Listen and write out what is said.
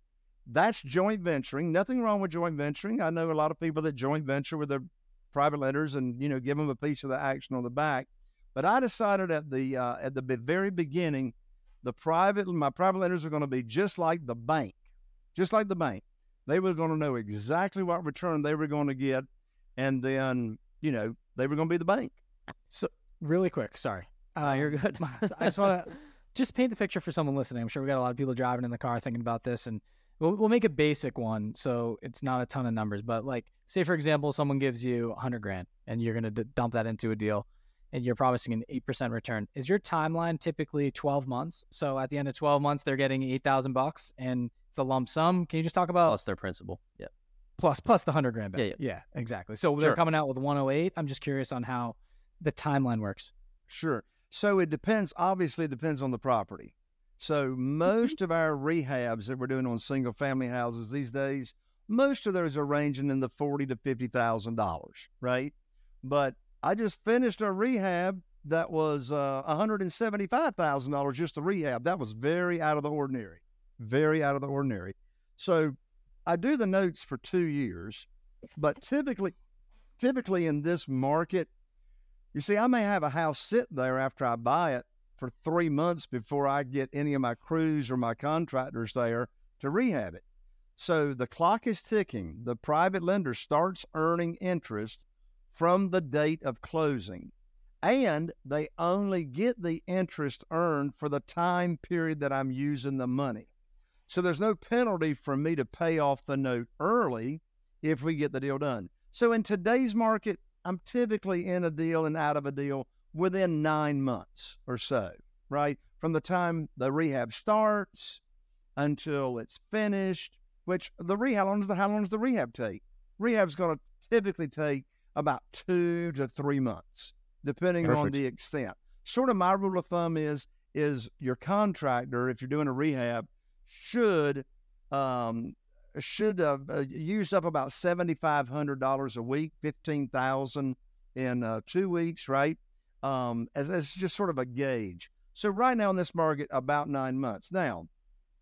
That's joint venturing. Nothing wrong with joint venturing. I know a lot of people that joint venture with their private lenders and you know give them a piece of the action on the back. But I decided at the uh, at the very beginning, the private my private lenders are going to be just like the bank, just like the bank. They were going to know exactly what return they were going to get, and then you know they were going to be the bank. So really quick, sorry. Uh, you're good. I just want to just paint the picture for someone listening. I'm sure we got a lot of people driving in the car thinking about this, and we'll, we'll make a basic one so it's not a ton of numbers. But like, say for example, someone gives you 100 grand, and you're going to d- dump that into a deal, and you're promising an eight percent return. Is your timeline typically 12 months? So at the end of 12 months, they're getting 8,000 bucks, and it's a lump sum. Can you just talk about plus their principal? Yeah. Plus plus the 100 grand back. Yeah, yeah. yeah exactly. So Sure. they're coming out with 108. I'm just curious on how the timeline works. Sure. So it depends. Obviously, it depends on the property. So most of our rehabs that we're doing on single family houses these days, most of those are ranging in the forty to fifty thousand dollars, right? But I just finished a rehab that was uh, one hundred and seventy-five thousand dollars just a rehab. That was very out of the ordinary, very out of the ordinary. So I do the notes for two years, but typically, typically in this market, you see, I may have a house sit there after I buy it for three months before I get any of my crews or my contractors there to rehab it. So the clock is ticking. The private lender starts earning interest from the date of closing. And they only get the interest earned for the time period that I'm using the money. So there's no penalty for me to pay off the note early if we get the deal done. So in today's market, I'm typically in a deal and out of a deal within nine months or so, right? From the time the rehab starts until it's finished, which the rehab, how long does the, how long does the rehab take? Rehab's going to typically take about two to three months, depending on the extent. Sort of my rule of thumb is, is your contractor, if you're doing a rehab, should um, should uh, use up about seventy five hundred dollars a week, fifteen thousand in uh, two weeks, right? Um, as, as just sort of a gauge. So right now in this market, about nine months. Now,